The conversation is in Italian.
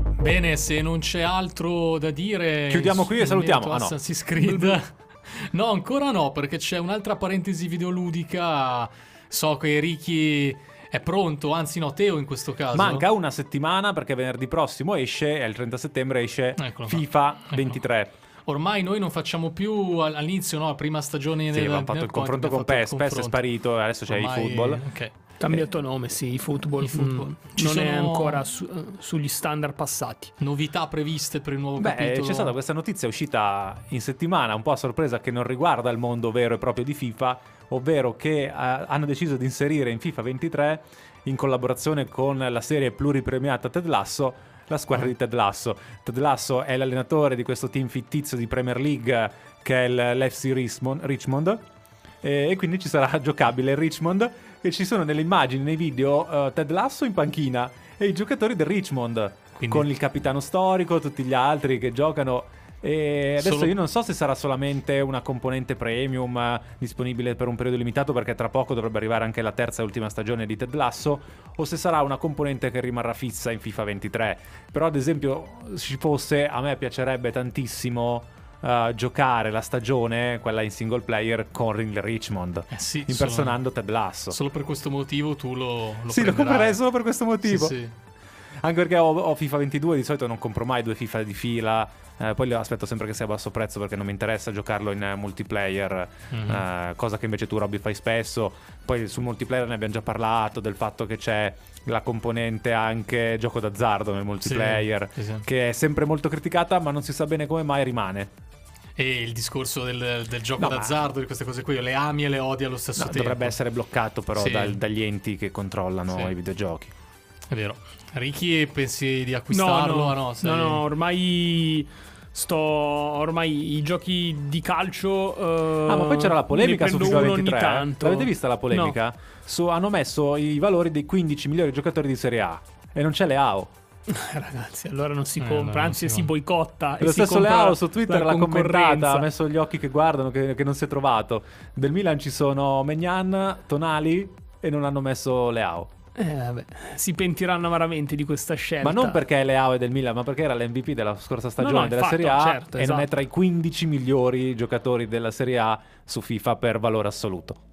Bene, se non c'è altro da dire. Chiudiamo qui e salutiamo. Ah, no. Assassin's Creed. no, ancora no, perché c'è un'altra parentesi videoludica. So che Ricky è pronto, anzi no, Teo in questo caso. Manca una settimana perché venerdì prossimo esce, è il 30 settembre, esce Eccolo qua. FIFA Eccolo. 23. ormai noi non facciamo più al- all'inizio, no, la prima stagione Sì, nel, abbiamo fatto il confronto con PES, PES è sparito, adesso c'è Ormai- eFootball. ok. Cambiato nome, sì, eFootball. eFootball. mm, Ci non è ancora su- eh, sugli standard passati. Novità previste per il nuovo Beh, capitolo? c'è stata questa notizia uscita in settimana, un po' a sorpresa, che non riguarda il mondo vero e proprio di FIFA, ovvero che eh, hanno deciso di inserire in FIFA 23, in collaborazione con la serie pluripremiata Ted Lasso, la squadra di Ted Lasso. Ted Lasso è l'allenatore di questo team fittizio di Premier League che è l'FC Richmond, e, quindi ci sarà giocabile il Richmond e ci sono nelle immagini, nei video, eh, Ted Lasso in panchina e i giocatori del Richmond Quindi- con il capitano storico, tutti gli altri che giocano. E adesso Solo- io non so se sarà solamente una componente premium eh, disponibile per un periodo limitato perché tra poco dovrebbe arrivare anche la terza e ultima stagione di Ted Lasso o se sarà una componente che rimarrà fissa in FIFA 23. Però ad esempio ci fosse a me piacerebbe tantissimo eh, giocare la stagione, quella in single player con il Richmond, Eh sì, impersonando Ted Lasso. Solo per questo motivo tu lo, lo sì, lo prenderai. comprerei solo per questo motivo. Sì, sì. Anche perché ho, ho FIFA 22, di solito non compro mai due FIFA di fila. eh, poi aspetto sempre che sia a basso prezzo perché non mi interessa giocarlo in eh, multiplayer, Mhm. eh, cosa che invece tu Robby fai spesso. Poi sul multiplayer ne abbiamo già parlato del fatto che c'è la componente anche gioco d'azzardo nel multiplayer, Sì, sì, che è sempre molto criticata, ma non si sa bene come mai rimane. E il discorso del, del gioco No, d'azzardo, di queste cose qui, io le ami e le odi allo stesso No, tempo. dovrebbe essere bloccato però Sì. dal- dagli enti che controllano i videogiochi. È vero. Ricky, pensi di No, acquistarlo? no, Ah, no, sei- no, no, ormai sto ormai i giochi di calcio eh, Ah, ma poi c'era la polemica su FIFA uno ogni 23. eh? tanto. L'avete vista la polemica? Su- hanno messo i valori dei 15 migliori giocatori di Serie A e non c'è Leao. No. Ragazzi, allora non si Eh, compra, non anzi si si boicotta. E lo si stesso Leao su Twitter l'ha commentata, ha messo gli occhi che guardano, che, che non si è trovato. Del Milan ci sono Megnan, Tonali e non hanno messo Leao. Eh, si pentiranno amaramente di questa scelta. Ma non perché Leao è del Milan, ma perché era l'MVP della scorsa stagione No, no, della infatti, Serie A certo, e non è esatto. tra i 15 migliori giocatori della Serie A su FIFA per valore assoluto.